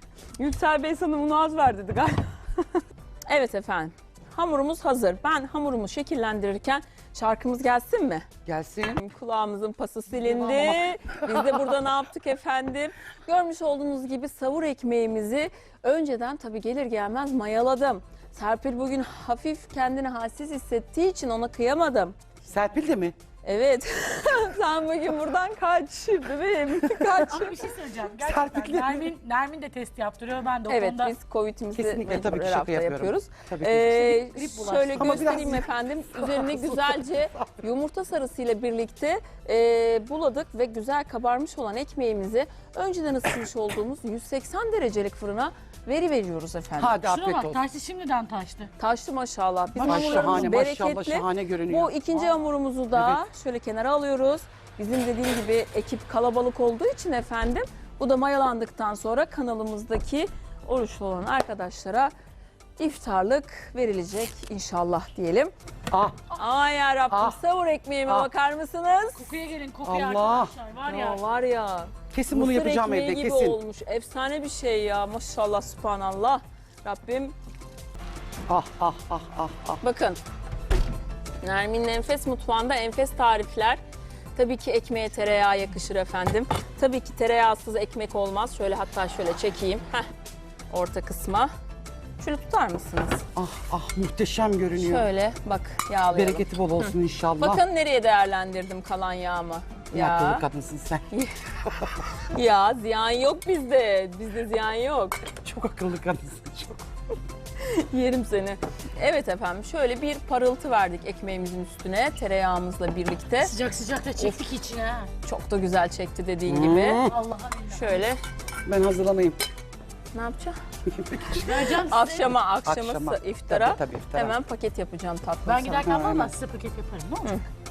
Yüksel Bey sana unu az ver dedi galiba. evet efendim. Hamurumuz hazır. Ben hamurumu şekillendirirken şarkımız gelsin mi? Gelsin. Kulağımızın pası silindi. Biz de burada ne yaptık efendim? Görmüş olduğunuz gibi savur ekmeğimizi önceden tabii gelir gelmez mayaladım. Serpil bugün hafif kendini halsiz hissettiği için ona kıyamadım. Serpil de mi? Evet. Sen bugün buradan kaç bebeğim. Kaç. Ama bir şey söyleyeceğim. Gerçekten Serpikli. Nermin, Nermin de test yaptırıyor. Ben de o Evet konuda biz Covid'imizi Kesinlikle, tabii ki şaka yapıyoruz. Tabii ki. Ee, şöyle Ama göstereyim biraz- efendim. Üzerine güzelce yumurta sarısıyla birlikte e, buladık ve güzel kabarmış olan ekmeğimizi önceden ısıtmış olduğumuz 180 derecelik fırına veri veriyoruz efendim. Hadi Şuna afiyet bak olsun. taştı şimdiden taştı. Taşlı maşallah. Bizim Ay hamurlarımız şahane maşallah bereketli. şahane görünüyor. Bu ikinci hamurumuzu da şöyle kenara alıyoruz. Bizim dediğim gibi ekip kalabalık olduğu için efendim bu da mayalandıktan sonra kanalımızdaki oruçlu olan arkadaşlara iftarlık verilecek inşallah diyelim. Ah Ay ya Rabbim Ah. savur ekmeğime Ah. bakar mısınız? Kokuya gelin kokuya Allah. arkadaşlar. Var ya. Ya var ya. kesin bunu mısır yapacağım evde gibi kesin. olmuş. Efsane bir şey ya. Maşallah subhanallah. Rabbim Ah ah ah ah ah. Bakın. Nermin'in enfes mutfağında enfes tarifler. Tabii ki ekmeğe tereyağı yakışır efendim. Tabii ki tereyağsız ekmek olmaz. Şöyle hatta şöyle çekeyim. Heh. Orta kısma. Şöyle tutar mısınız? Ah ah muhteşem görünüyor. Şöyle bak yağlayalım. Bereketi bol olsun inşallah. Bakın nereye değerlendirdim kalan yağımı. Ya, kadınsın sen. ya ziyan yok bizde. Bizde ziyan yok. Çok akıllı kadınsın çok. Yerim seni. Evet efendim şöyle bir parıltı verdik ekmeğimizin üstüne tereyağımızla birlikte. Sıcak sıcak da çektik içine. ha. Çok da güzel çekti dediğin gibi. Hmm. Allah'a billah. Şöyle Ben hazırlanayım. ne yapacağım? Vereceğim size. Akşama, akşama, Akşama. iftara Tabii, tabii, iftara. hemen paket yapacağım tatlım Ben sana. giderken valla size paket yaparım. Ne olacak?